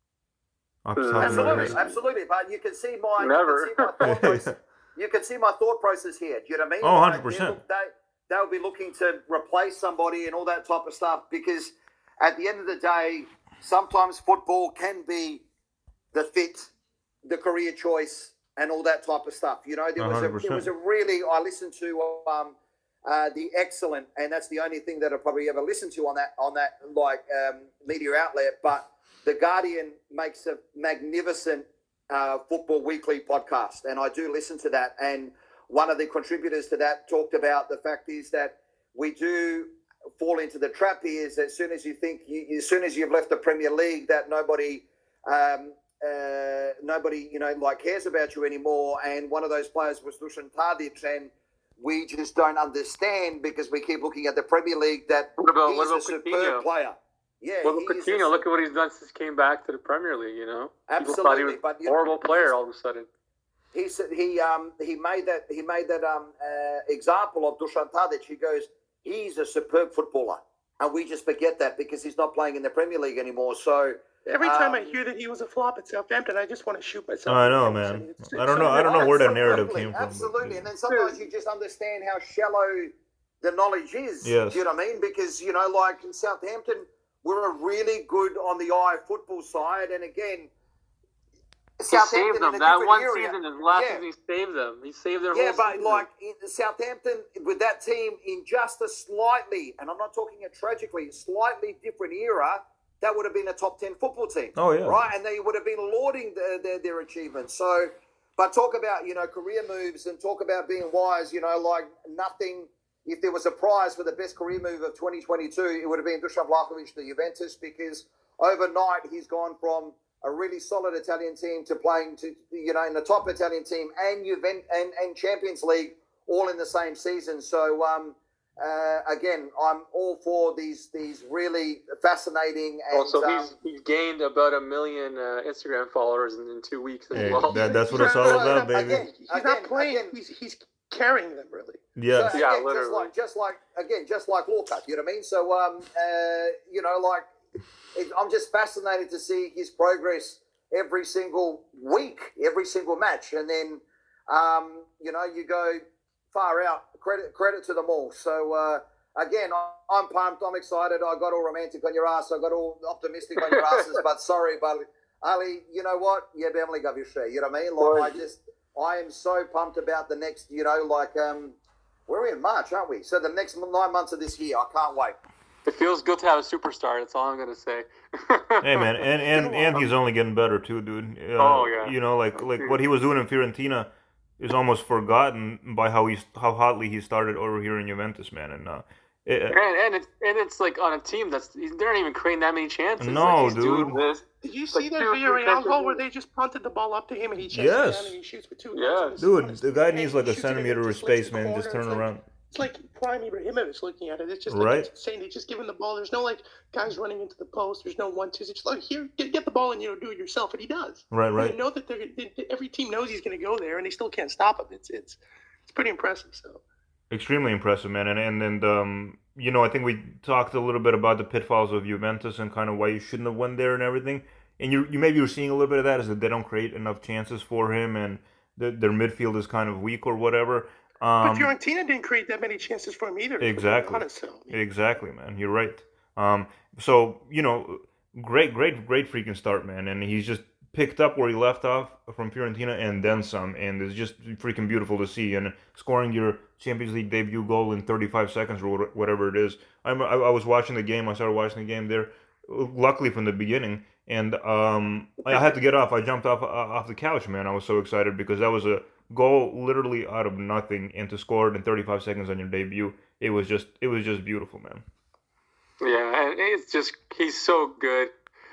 Off the top of my Absolutely, head. absolutely. But you can see my Never. You can see my thought process. You can see my thought process here. Do you know what I mean? Oh, 100%. they They they'll be looking to replace somebody and all that type of stuff because at the end of the day, sometimes football can be the fit, the career choice, and all that type of stuff. You know, there was a 100%. there was a really I listened to um, uh, the excellent, and that's the only thing that I probably ever listened to on that on that like um, media outlet. But the Guardian makes a magnificent uh, football weekly podcast, and I do listen to that. And one of the contributors to that talked about the fact is that we do fall into the trap here. Is as soon as you think, you, as soon as you've left the Premier League, that nobody. Um, uh, nobody, you know, like cares about you anymore. And one of those players was Dusan Tadic, and we just don't understand because we keep looking at the Premier League that What about- he's what about a superb Coutinho? player. Yeah, Look he Coutinho. a- Look at what he's done since he came back to the Premier League. You know, People thought he was but a know, horrible player all of a sudden. he said he um he made that he made that um uh, example of Dusan Tadic. He goes, he's a superb footballer, and we just forget that because he's not playing in the Premier League anymore. So Every time I Um, hear that he was a flop at Southampton, I just want to shoot myself. I know, man. mean, it's- I don't know- I don't know where that narrative came from, but- Absolutely, and then sometimes you just understand how shallow the knowledge is. Yes. Do you know what I mean? Because you know, like in Southampton, we're a really good on the eye football side, and again. He saved in them. a That one area. season, his last Yeah. season, he saved them. He saved their Yeah, whole but season. like in Southampton with that team in just a slightly, and I'm not talking a tragically, slightly different era, that would have been a top ten football team. Oh, yeah. right, and they would have been lauding their their, their achievements. So, but talk about you know career moves and talk about being wise. You know, like nothing. If there was a prize for the best career move of 2022, it would have been Dusan Vlahovic to Juventus because overnight he's gone from a really solid Italian team to playing to you know in the top Italian team and Juventus and, and Champions League all in the same season. So um, uh, again, I'm all for these these really fascinating and also, um, he's he's gained about a million uh, Instagram followers in, in two weeks as Hey, well. that, that's what it's all about, baby. again, He's again, not playing. again. He's he's carrying them really. Yes. So, Yeah, again, literally. Just like, just like again, just like Walcott, you know what I mean? So, um, uh, you know, like it, I'm just fascinated to see his progress every single week, every single match, and then, um, you know, you go far out. Credit credit to them all. So. Uh, Again, I- I'm pumped. I'm excited. I got all romantic on your ass. I got all optimistic on your asses. but sorry, but Ali, you know what? Yeah, Emily got your share. You know what I mean? Like, I just, I am so pumped about the next. You know, like um, we're in March, aren't we? So the next nine months of this year, I can't wait. It feels good to have a superstar. That's all I'm gonna say. Hey man, and and and he's only getting better too, dude. Uh, Oh, yeah. You know, like like what he was doing in Fiorentina is almost forgotten by how he's how hotly he started over here in Juventus, man. And uh, it, And and it's and it's like on a team that's they're not even creating that many chances. No, like he's dude. Doing this. Did you Like see that two, Villarreal goal where they just punted the ball up to him and he chases Yes. down and he shoots with two Yeah. dude, the guy needs like a shoots it and centimeter of just lets space, man. Just turn It's like- around. It's like prime Ibrahimovic looking at it. It's just like Right. it's insane. They just give him the ball. There's no like guys running into the post. There's no one twos. It's just like here, get, get the ball and you know do it yourself, and he does. Right, And right. They know that they're they, every team knows he's going to go there, and they still can't stop him. It's it's it's pretty impressive. So Extremely impressive, man. And and and um, you know, I think we talked a little bit about the pitfalls of Juventus and kind of why you shouldn't have won there and everything. And you you maybe you're seeing a little bit of that is that they don't create enough chances for him and the, their midfield is kind of weak or whatever. Um, but Fiorentina didn't create that many chances for him either. Exactly. honest, so, Exactly, man. You're right. Um, so you know, great, great, great freaking start, man. And he's just picked up where he left off from Fiorentina and then some, and it's just freaking beautiful to see. And scoring your Champions League debut goal in 35 seconds or whatever it is. I'm, I, was watching the game. I started watching the game there, luckily from the beginning. And um, I had to get off. I jumped off uh, off the couch, man. I was so excited because that was a goal literally out of nothing, and to score it in 35 seconds on your debut, it was just it was just beautiful, man. Yeah, and it's just he's so good.